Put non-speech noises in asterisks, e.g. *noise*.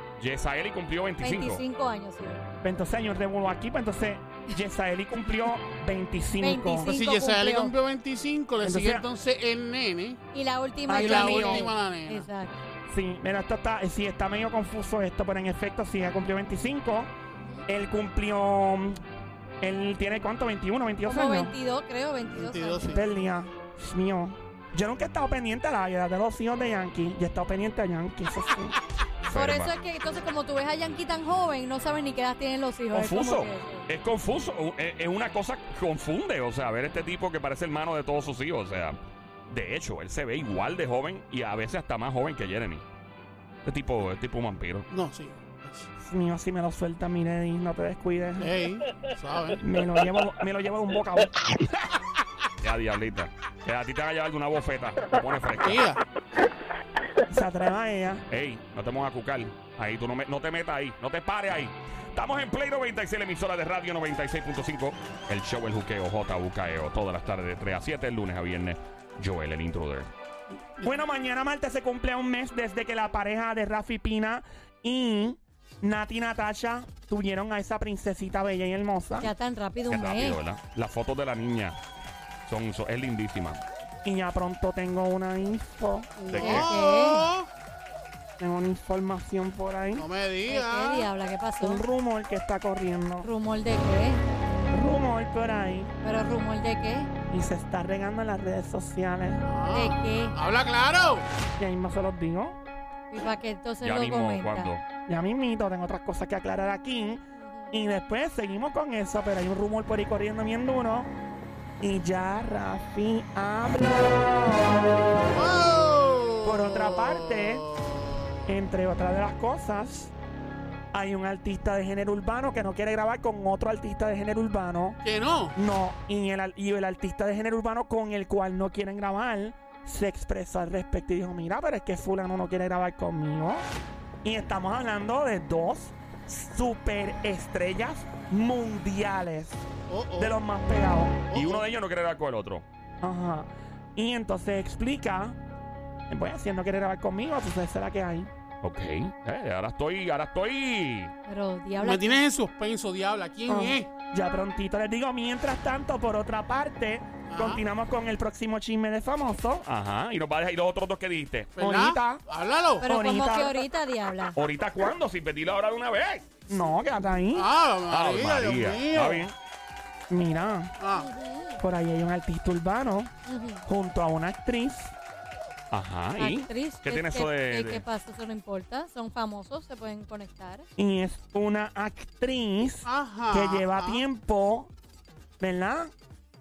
Yesaeli cumplió 25. 25 años, sí. Pues Entonces hay un revuelo aquí, pues entonces Yesaeli cumplió 25. 25. Pues si Cinco Yesaya cumplió. cumplió 25, le Entonces- sigue entonces el nene Y la última Ay, y es la Yamile. última la nena. Exacto. Sí, mira, esto está, eh, sí, está medio confuso esto, pero en efecto, sí, ella cumplió 25. Él cumplió. mm, Él tiene cuánto, 21, 22 Como años. 22, creo, 22. 22, años. sí. Perdía. Dios mío. Yo nunca he estado pendiente a la edad de los hijos de Yankee. Yo he estado pendiente a Yankee, eso sí. Por Ferma. eso es que entonces como tú ves a Yankee tan joven, no sabes ni qué edad tienen los hijos. Es como Confuso. que- Es confuso. u- e, Es, es una cosa que confunde. O sea, ver este tipo que parece hermano de todos sus hijos. O sea, de hecho, él se ve igual de joven y a veces hasta más joven que Jeremy. Este tipo es tipo un vampiro. No, sí. Dios mío, si me lo suelta, mire, no te descuides. Ey, ¿sabes? Me lo llevo, me lo llevo de un boca a boca. Ya, diablita. Que a ti te va a llevar de una bofeta. Te pone fresca. Mira, Se atreva a ella. Ey, no te vamos a cucar. Ahí, tú no, me- no te metas ahí. No te pares ahí. Estamos en Play 96, la emisora de radio 96.5. El show El Juqueo, JUKEO. E Todas las tardes de 3 a 7, el lunes a viernes. Joel, el intruder. Bueno, mañana martes se cumple un mes desde que la pareja de Rafi Pina y Nati Natasha tuvieron a esa princesita bella y hermosa. Ya tan rápido Qué un mes. rápido, ¿verdad? Las fotos de la niña son, son- es lindísima. Y ya pronto tengo una info, ¿De *laughs* Ok. qué? no, tengo una información por ahí. no me ¿Qué, qué digas. diabla? ¿Qué Un pasó? rumor que está corriendo. ¿Rumor de qué? Rumor por ahí. ¿Pero rumor de qué? y se está regando en las redes sociales. ¿De Ah. qué? Ah, ¡Habla claro! Ya mismo se los digo. Y para que entonces Ya lo mismo, comenta. cuando. Ya mismito, tengo otras cosas que aclarar aquí. Y después seguimos con eso, pero hay un rumor por ahí corriendo bien duro. Y ya Rafi habló. ¡Oh! Por otra parte, entre otras de las cosas, hay un artista de género urbano que no quiere grabar con otro artista de género urbano. Que no. No, y el, al- y el artista de género urbano con el cual no quieren grabar se expresó al respecto y dijo, mira, pero es que fulano no quiere grabar conmigo. Y estamos hablando de dos superestrellas mundiales, Oh, oh. de los más pegados. Y uno de ellos no quiere dar con el otro. Ajá. Y entonces explica, pues si él no quiere grabar conmigo, entonces será que hay. Ok. Eh, ahora estoy, ahora estoy. Pero diablo. Me tienes en suspenso, diabla. ¿Quién Ah, es? Ya prontito les digo, mientras tanto, por otra parte, Ajá. continuamos con el próximo chisme de famoso. Ajá. Y nos va a dejar y los otros dos que dijiste. ¿Verdad? Ahorita. Háblalo. Pero como ahorita- que ahorita diabla. ¿Ahorita cuándo? Sin pedir la hora de una vez. No, quédate ahí. Ah, Ave María, Dios mío. Está bien. Mira, Ah, por ahí hay un artista urbano Ujú. junto a una actriz. Ajá. ¿Y? Actriz. ¿Qué ¿qué- tiene qué- eso de.? qué- de- ¿Qué pasa? Eso no importa. Son famosos, se pueden conectar. Y es una actriz ajá. que lleva ajá. tiempo, ¿verdad?